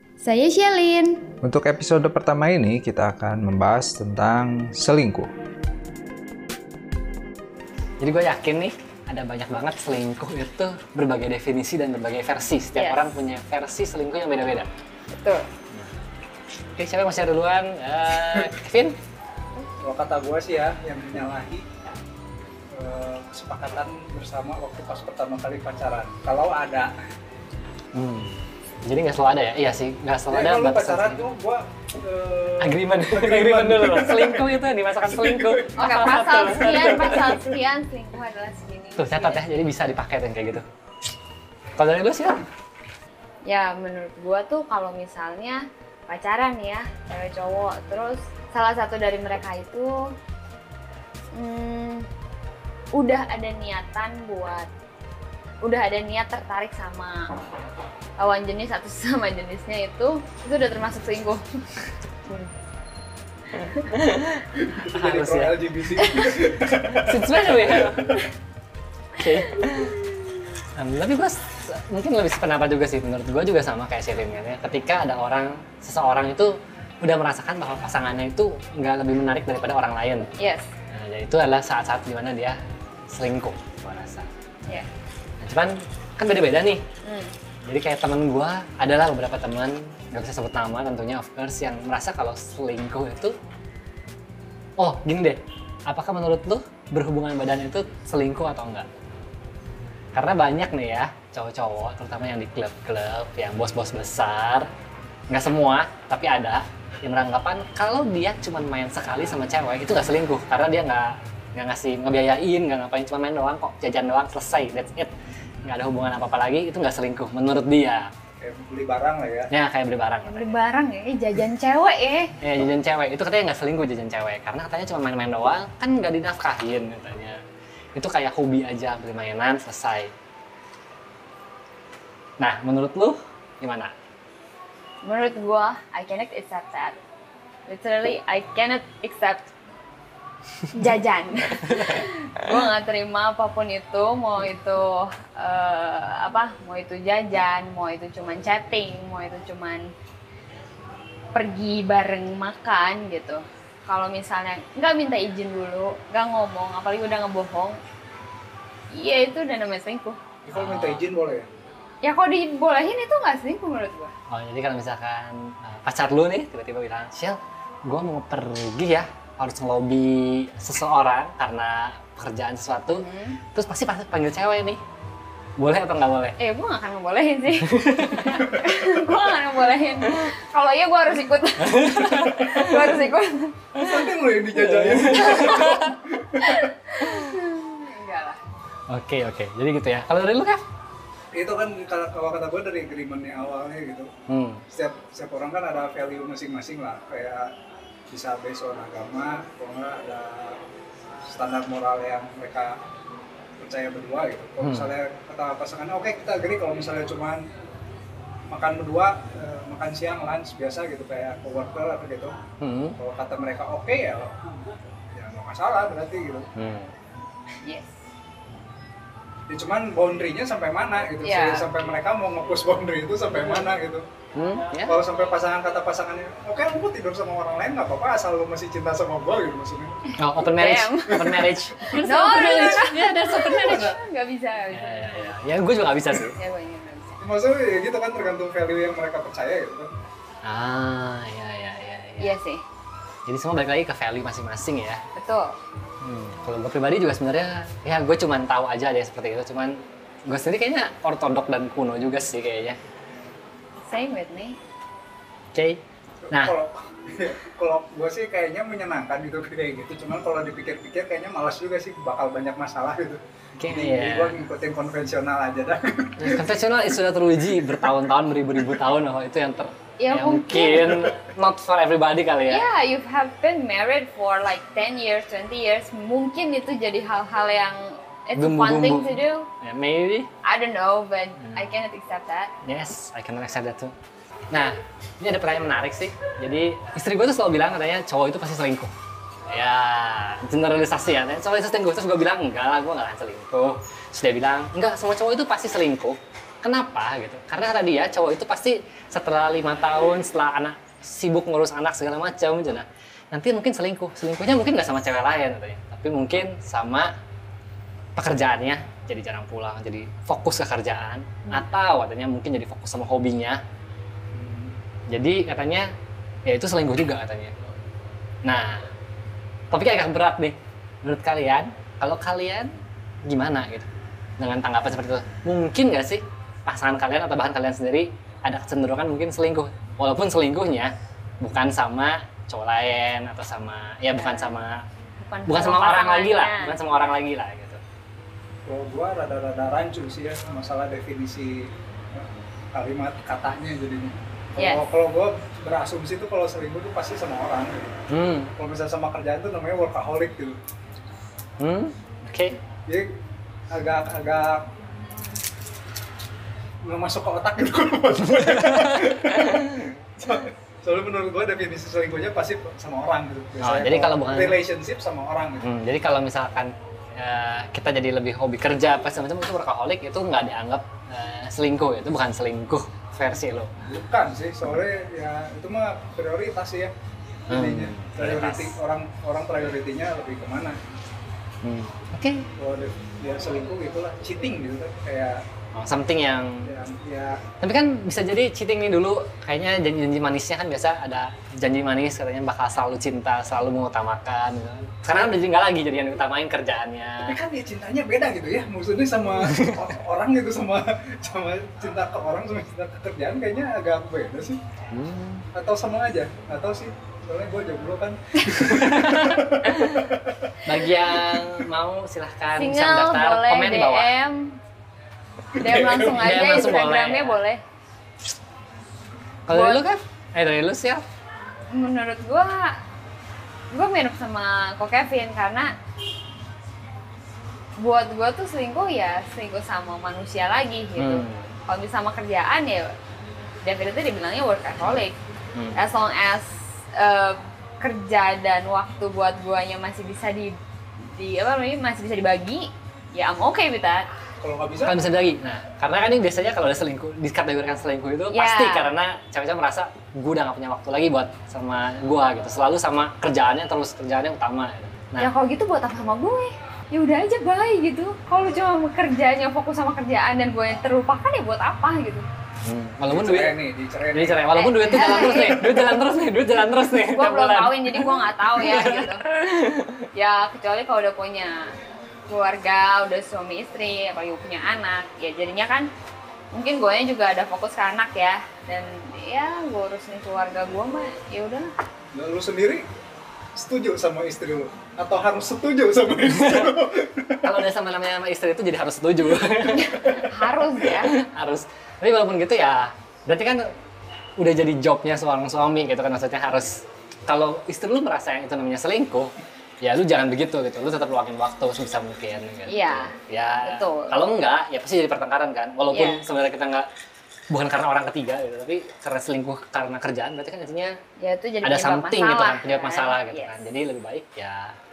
Saya Shelin. Untuk episode pertama ini kita akan membahas tentang selingkuh. Jadi gue yakin nih ada banyak banget selingkuh itu berbagai definisi dan berbagai versi. Setiap Yes. orang punya versi selingkuh yang beda-beda. Betul. Oke, siapa yang mau share duluan? Eh, Kevin? Kalau kata gue sih ya, yang menyalahi eh, kesepakatan bersama waktu pas pertama kali pacaran. Kalau ada, Hmm. Jadi nggak selalu ada ya? Iya sih, nggak selalu Ya, ada gitu. kalau batasan pacaran tuh selingkuh. eh, gue Agreement, agreement dulu. Selingkuh itu yang dimasakan selingkuh. Oke, Pasal pasal satu. sekian, pasal sekian, selingkuh adalah segini. Tuh catat ya, jadi bisa dipakai yang kayak gitu. Kalau dari lu sih, Ya, menurut gua tuh kalau misalnya pacaran ya, cewek cowok, terus salah satu dari mereka itu hmm, udah ada niatan buat udah ada niat tertarik sama lawan jenis atau sama jenisnya itu itu udah termasuk selingkuh. jadi harus pro ya. LGBT. Since when are we? Oke. Em, tapi gue mungkin lebih sependapat juga sih menurut gue juga sama kayak Sherin kan ya. Ketika ada orang seseorang itu udah merasakan bahwa pasangannya itu nggak lebih menarik daripada orang lain. Yes. Nah, ya itu adalah saat-saat dimana dia selingkuh, gue rasa. Ya. Nah, cuman kan beda-beda nih. Hmm. Jadi kayak temen gue adalah beberapa teman nggak bisa sebut nama tentunya of course yang merasa kalau selingkuh itu oh gini deh apakah menurut lu berhubungan badan itu selingkuh atau enggak? Karena banyak nih ya cowok-cowok terutama yang di klub-klub yang bos-bos besar nggak semua tapi ada yang beranggapan kalau dia cuma main sekali sama cewek itu nggak selingkuh karena dia nggak nggak ngasih ngebiayain nggak ngapain cuma main doang kok jajan doang selesai that's it nggak ada hubungan apa apa lagi itu nggak selingkuh menurut dia Kayak beli barang lah ya. ya kayak beli barang Beli katanya. barang ya, eh, jajan cewek ya. ya jajan cewek itu katanya nggak selingkuh jajan cewek karena katanya cuma main-main doang kan nggak dinafkahin katanya itu kayak hobi aja beli mainan selesai nah menurut lu gimana Menurut gua, I cannot accept that. Literally, I cannot accept jajan. gua nggak terima apapun itu, mau itu eh, apa, mau itu jajan, mau itu cuman chatting, mau itu cuman pergi bareng makan gitu. Kalau misalnya nggak minta izin dulu, nggak ngomong, apalagi udah ngebohong, iya itu udah namanya selingkuh. Jadi Kalau minta izin boleh ya? Ya kalau dibolehin itu nggak selingkuh menurut gua. Oh, jadi kalau misalkan uh, pacar lu nih tiba-tiba bilang, Shell, gue mau pergi ya, harus ngelobi seseorang karena pekerjaan sesuatu, Hmm. terus pasti pasti panggil cewek nih. Boleh atau nggak boleh? Eh, gue gak akan ngebolehin sih. gue gak akan ngebolehin. Kalau iya gue harus ikut. gue harus ikut. Iya. Mungkin lo yang dijajanin. Enggak lah. Oke, oke. Jadi gitu ya. Kalau dari lu, Kev? itu kan kalau kalau kata gue dari agreementnya awalnya gitu. Hmm. Setiap setiap orang kan ada value masing-masing lah. Kayak bisa based on agama, kalau nggak ada standar moral yang mereka percaya berdua gitu. Kalau Hmm. misalnya kata pasangannya, oke kita agree kalau misalnya cuman makan berdua, eh, makan siang, lunch biasa gitu kayak coworker atau gitu. Hmm. Kalau kata mereka oke ya, ya nggak masalah berarti gitu. Hmm. Yes. Ya cuman boundary-nya sampai mana gitu. Iya. Sampai mereka mau nge-push boundary itu sampai mana gitu. Hmm, ya. Kalau sampai pasangan kata pasangannya, oke lu mau tidur sama orang lain nggak apa-apa asal lu masih cinta sama gua gitu maksudnya. Oh, open marriage. Damn. Open marriage. No, no, no, no. Ya, that's open marriage. Gak bisa, Ya, gak bisa. ya, ya. Ya, gue juga nggak bisa sih. Ya, gue ingin gak bisa. Maksudnya ya gitu kan tergantung value yang mereka percaya gitu kan. Nah. Ah, ya, ya, ya. ya. Iya sih. Jadi semua balik lagi ke value masing-masing ya. Betul. Hmm, kalau gue pribadi juga sebenarnya ya gue cuman tahu aja deh seperti itu cuman gue sendiri kayaknya ortodok dan kuno juga sih kayaknya Same with me. oke nah Kalau kalau gua sih kayaknya menyenangkan gitu kayak gitu. Cuman kalau dipikir-pikir kayaknya malas juga sih bakal banyak masalah gitu. oke Jadi ya gua ngikutin konvensional aja dah. konvensional sudah teruji bertahun-tahun beribu-ribu tahun oh, itu yang ter Ya, yang not for everybody kali ya Yeah, you have been married for like 10 years, 20 years. Mungkin itu jadi hal-hal yang it's a fun Bumbu-bumbu. thing to do. Ya, maybe I don't know, but I cannot accept that. Yes, I can accept that too. Nah, ini ada pertanyaan menarik sih. Jadi istri gue tuh selalu bilang katanya cowok itu pasti selingkuh. ya generalisasi ya soalnya selingkuh terus gue bilang enggak lah gue nggak akan selingkuh terus dia bilang enggak semua cowok itu pasti selingkuh kenapa gitu karena kata dia cowok itu pasti setelah lima tahun setelah anak sibuk ngurus anak segala macam gitu nah nanti mungkin selingkuh selingkuhnya mungkin nggak sama cewek lain katanya tapi mungkin sama pekerjaannya jadi jarang pulang jadi fokus ke kerjaan atau katanya mungkin jadi fokus sama hobinya jadi katanya ya itu selingkuh juga katanya nah topiknya agak berat nih menurut kalian kalau kalian gimana gitu dengan tanggapan seperti itu mungkin nggak sih pasangan kalian atau bahan kalian sendiri ada kecenderungan mungkin selingkuh walaupun selingkuhnya bukan sama cowok lain atau sama ya bukan sama bukan sama orang lagi lah bukan sama orang lagi lah gitu Kalau gua rada-rada rancu sih ya masalah definisi eh, kalimat katanya jadinya. Kalau Yes. kalau gua berasumsi tuh kalau selingkuh tuh pasti sama orang. Gitu. hmm Kalau misalnya sama kerjaan tuh namanya workaholic gitu. hmm oke Jadi agak-agak nggak masuk ke otak gitu kalau So- Soalnya menurut gua definisi selingkuhnya pasti sama orang gitu. Oh, jadi kalau bukan- relationship sama orang gitu. Hmm, jadi kalau misalkan eh, kita jadi lebih hobi kerja apa segala macam itu workaholic itu nggak dianggap eh, selingkuh itu bukan selingkuh versi lo. Bukan sih, soalnya ya itu mah prioritas sih ya. Hmm, Intinya, priority prioritas. orang orang prioritinya lebih kemana? Hmm. Oke. Kalau dia, dia selingkuh itulah cheating gitu kan, kayak Oh, something yang ya, ya tapi kan bisa jadi cheating nih dulu kayaknya janji-janji manisnya kan biasa ada janji manis katanya bakal selalu cinta selalu mengutamakan gitu. sekarang udah jadi nggak lagi jadi yang diutamain kerjaannya tapi kan ya cintanya beda gitu ya maksudnya sama o- orang gitu sama sama cinta ke orang sama cinta ke kerjaan kayaknya agak beda sih Hmm. atau sama aja atau sih soalnya gue jomblo kan bagi yang mau silahkan bisa Single mendaftar boleh komen di bawah DM. DM langsung DM aja langsung Instagramnya boleh. boleh. kalau dari lu Boleh. kan eh dari lu sih ya Menurut gua gua mirip sama Ko Kevin karena buat gua tuh selingkuh ya selingkuh sama manusia lagi gitu. Hmm. Kalau misalnya sama kerjaan ya definitely dibilangnya workaholic. Hmm. as long as uh, kerja dan waktu buat guanya masih bisa di di apa namanya masih bisa dibagi ya I'm okay with that kalau nggak bisa kan bisa lagi. Nah, karena kan ini biasanya kalau ada selingkuh, dikategorikan selingkuh itu Ya. pasti karena cewek-cewek merasa gue udah gak punya waktu lagi buat sama gue gitu. Selalu sama kerjaannya terus kerjaannya utama. Gitu. Nah, ya kalau gitu buat apa sama gue ya udah aja bye gitu kalau cuma kerjanya fokus sama kerjaan dan gue terlupakan ya buat apa gitu hmm, walaupun duit dicerai nih dicerai jadi nih cerai, walaupun duit tuh jalan terus nih, duit jalan terus nih, duit jalan terus nih. gue tiap belum bulan. kawin jadi gue nggak tahu ya gitu ya kecuali kalau udah punya keluarga udah suami istri apalagi punya anak ya jadinya kan mungkin gue juga ada fokus ke anak ya dan ya gue urusin keluarga gue mah ya udah Nah, lu sendiri setuju sama istri lu atau harus setuju sama istri lu Kalau udah sama namanya sama istri itu jadi harus setuju. harus ya harus. Tapi walaupun gitu ya, berarti kan udah jadi jobnya seorang suami gitu kan maksudnya harus kalau istri lu merasa yang itu namanya selingkuh, ya lu jangan begitu gitu. Lu tetap luangin waktu sebisa mungkin gitu. Iya, Ya. betul. Kalau enggak, ya pasti jadi pertengkaran kan. Walaupun Iya. sebenarnya kita enggak bukan karena orang ketiga gitu, tapi karena selingkuh karena kerjaan berarti kan intinya ya itu jadi ada penyebab something gitu kan, penyebab kan. masalah gitu Yes. kan. Jadi lebih baik ya